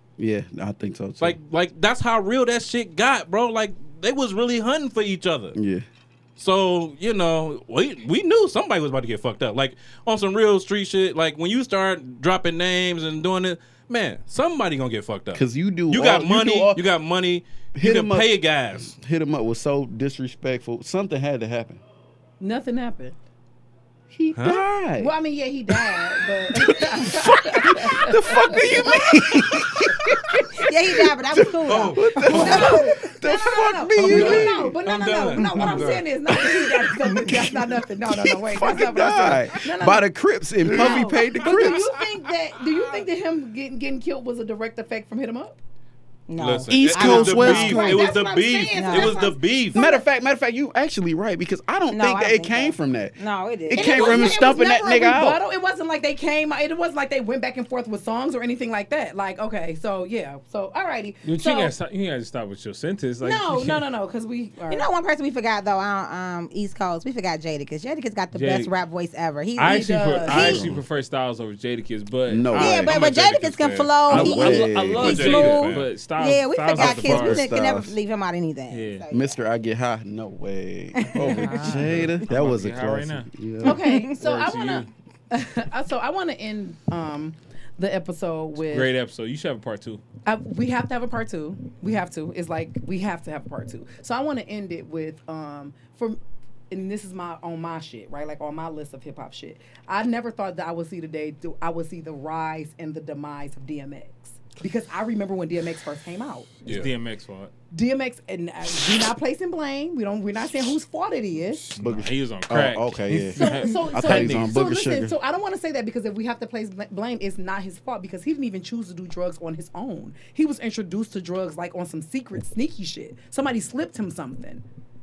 Mm-hmm. Yeah, I think so too. Like like that's how real that shit got, bro. Like they was really hunting for each other. yeah, So you know, we we knew somebody was about to get fucked up. Like on some real street shit. Like when you start dropping names and doing it, man, somebody gonna get fucked up. because you do you all- got money, do you, all- got money, you Hit can 'em up. pay guys. hit him up was so disrespectful. Something had to happen. Nothing happened. He died. Well, I mean, yeah, he died, but the fuck do you mean? Yeah, he died, but that was cool. though. the fuck do no, you mean? no, but no, no, no, no. What I'm saying is, no, he got- that's not nothing. No, no, no. Wait, that's Fucking not what I'm saying. died by the Crips and Puffy No. paid the But do Crips. you think that? Do you think that him getting getting killed was a direct effect from hit him up? No. Listen, East it was Coast, the West beef. Coast. It was That's what the I'm beef. saying. It That's was what the I'm- beef. Matter of fact, matter of fact, you actually right because I don't No, think I that don't it think came so. from that. No, it It is. came It from him wasn't- stumping it was that never a nigga out. rebuttal. It wasn't like they came. It wasn't like they went back and forth with songs or anything like that. Like, okay, so yeah, so alrighty. You So, gotta stop. You gotta stop with your sentence. Like, no, you no, can't- no, no, because we. All right. You know one person we forgot though on um, East Coast? We forgot Jadakiss. Jadakiss got the best Jada- rap voice ever. He, I he actually, pre- does. I He- actually prefer Styles over Jadakiss, but No I, way. yeah, but I'm but a Jadakiss Jadakiss can fan. flow. I'm he, a- he- I'm I love he's Jadakiss smooth. Jadakiss, fan. but Styles. Yeah, we Styles forgot is the Kiss. We bar. ne- can never Styles. leave him out of anything. Yeah. So, Mister, I get high. No way. Oh, Jada, that was a get high right classic. now. Yeah. Okay, so Word I to wanna. uh, so I wanna end um the episode with. Great episode. You should have a part two. I, we have to have a part two. We have to. It's like we have to have a part two. So I want to end it with um for, and this is my on my shit right, like on my list of hip hop shit. I never thought that I would see the day. th- I would see the rise and the demise of DMX because I remember when DMX first came out. It's Yeah. DMX fault. DMX and uh, we're not placing blame. We don't. We're not saying whose fault it is. Nah, he was on crack. Oh, okay, So, yeah. so, so, I thought he was on so Booker listen, Sugar. so I don't want to say that because if we have to place bl- blame, it's not his fault because he didn't even choose to do drugs on his own. He was introduced to drugs like on some secret, sneaky shit. Somebody slipped him something.